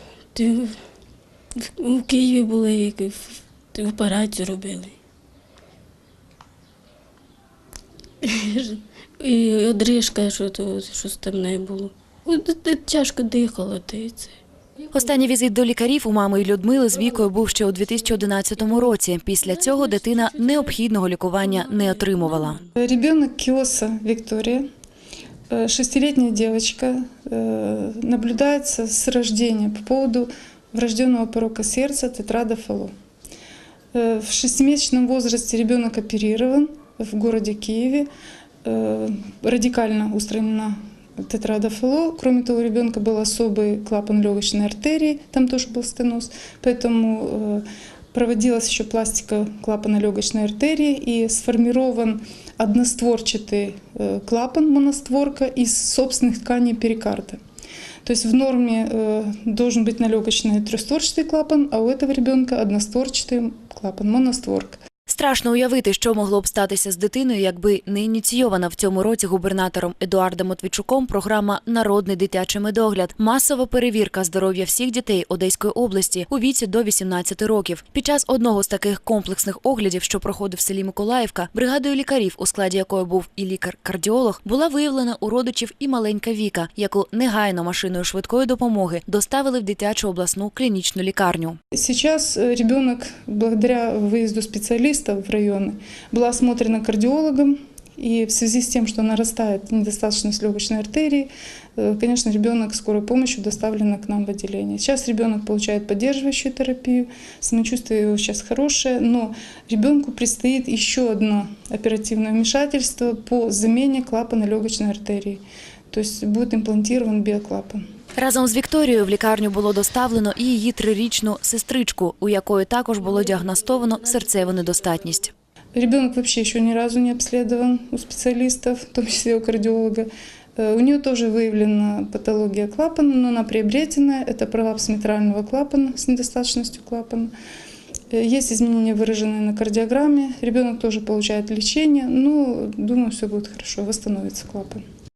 У Києві були операцію робили. І одріжка, що то що з там не було. Тяжко дихало. Останній візит до лікарів у мами Людмили з вікою був ще у 2011 році. Після цього дитина необхідного лікування не отримувала. Ребенок Кіоса Вікторія, е, шестилітня дівчинка, е, наблюдається з рождения по поводу врожденного порока серця тетрадофало. Е, в шестимесячном возрасте ребенок оперирован в городе Киеве. Э, радикально устранена тетрадофило. Кроме того, у ребенка был особый клапан легочной артерии, там тоже был стеноз, поэтому э, проводилась еще пластика клапана легочной артерии и сформирован одностворчатый э, клапан моностворка из собственных тканей перикарда. То есть в норме должен быть налегочный трехстворчатый клапан, а у этого ребенка одностворчатый клапан, моностворка. Страшно уявити, що могло б статися з дитиною, якби не ініційована в цьому році губернатором Едуардом Матвійчуком програма Народний дитячий медогляд, масова перевірка здоров'я всіх дітей Одеської області у віці до 18 років. Під час одного з таких комплексних оглядів, що проходив в селі Миколаївка, бригадою лікарів, у складі якої був і лікар-кардіолог, була виявлена у родичів і маленька Віка, яку негайно машиною швидкої допомоги доставили в дитячу обласну клінічну лікарню. Сейчас э, ребенок, благодаря выезду в районы, была осмотрена кардиологом, и в связи с тем, что нарастает недостаточность легочной артерии, э, конечно, ребенок скорой помощью доставлен к нам в отделение. Сейчас ребенок получает поддерживающую терапию, самочувствие его сейчас хорошее, но ребенку предстоит еще одно оперативное вмешательство по замене клапана легочной артерии. То есть будет имплантирован биоклапан. Разом з Вікторією в лікарню було доставлено і її трирічну сестричку, у якої також було діагностовано серцеву недостатність. Ребенок вообще еще ни разу не обследован у специалистов, в том числе у кардиолога. Э, у нее тоже выявлена патология клапана, но она приобретенная. Это пролапс митрального клапана с недостаточностью клапана. Э, есть изменения, выраженные на кардиограмме. Ребенок тоже получает лечение, но думаю, все будет хорошо, восстановится клапан.